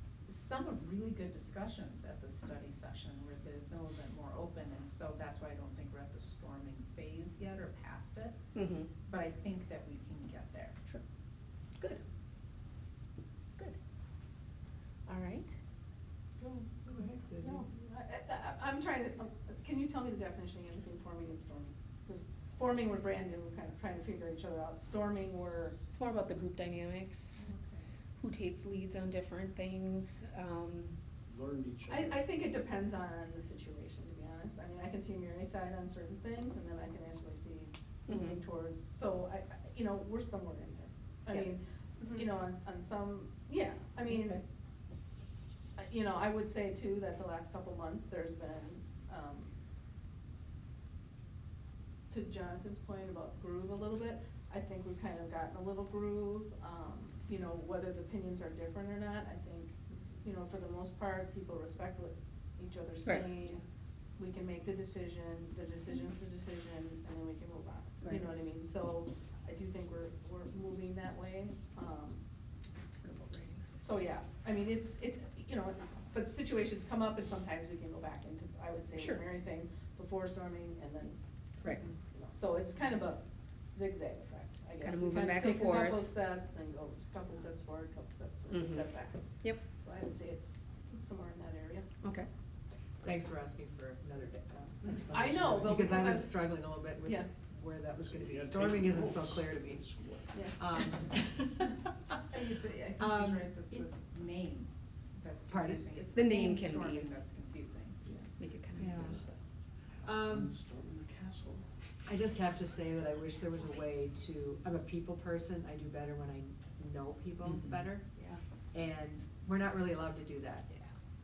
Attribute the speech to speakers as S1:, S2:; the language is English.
S1: some of really good discussions at the study session where they're a little bit more open, and so that's why I don't think we're at the storming phase yet or past it,
S2: Mm-hmm.
S1: but I think that we can get there.
S2: Sure. Good. Good. All right.
S3: Go, go ahead, Debbie.
S4: No, I, I, I'm trying to, um, can you tell me the definition again between forming and storming? Because forming, we're brand new, we're kind of trying to figure each other out. Storming, we're,
S2: It's more about the group dynamics, who takes leads on different things. Um,
S5: learned each
S4: I,
S5: other.
S4: I think it depends on the situation, to be honest. I mean, I can see Mary's side on certain things, and then I can actually see moving
S2: Mhm.
S4: towards, so I, I- you know, we're somewhere in there. I
S2: Yeah. Mm-hmm.
S4: mean, you
S1: Mhm.
S4: know, on, on some, yeah, I mean,
S2: Okay.
S4: I- you know, I would say too, that the last couple months, there's been, um, to Jonathan's point about groove a little bit, I think we've kind of gotten a little groove, um, you know, whether the opinions are different or not, I think, you know, for the most part, people respect what each other's
S2: Right.
S4: saying. We can make the decision, the decision's the decision, and then we can move on, you
S2: Right.
S4: know what I mean? So, I do think we're, we're moving that way, um, so, yeah, I mean, it's, it, you know, but situations come up and sometimes we can go back into, I would say,
S2: Sure.
S4: what Mary's saying, before storming and then,
S2: Right.
S4: you know, so it's kind of a zigzag effect, I guess.
S2: Kinda
S4: We
S2: moving
S4: kinda
S2: back and
S4: Take a couple
S2: forth.
S4: steps, then go a couple steps forward, couple steps, forward,
S2: Mhm.
S4: step back.
S2: Yep.
S4: So I would say it's somewhere in that area.
S2: Okay.
S3: Thanks for asking for another day. uh,
S4: I know, but
S3: Because I
S4: because
S3: was
S4: I-
S3: struggling a little bit with
S4: Yeah.
S3: where that was gonna be.
S5: Yeah, take
S3: Storming isn't so
S5: notes.
S3: clear to me.
S5: It's what-
S4: Yeah.
S3: Um,
S1: I think it's, I think she's
S3: Um,
S1: right, that's
S3: it-
S1: the name that's
S3: Pardon?
S1: confusing. It's
S2: The name can
S1: storming
S2: be-
S1: That's confusing.
S2: Make it kind of.
S3: Yeah.
S5: I'm
S3: Um,
S5: storming the castle.
S3: I just have to say that I wish there was a way to, I'm a people person, I do better when I know people
S2: Mhm.
S3: better,
S4: Yeah.
S3: and we're not really allowed to do that.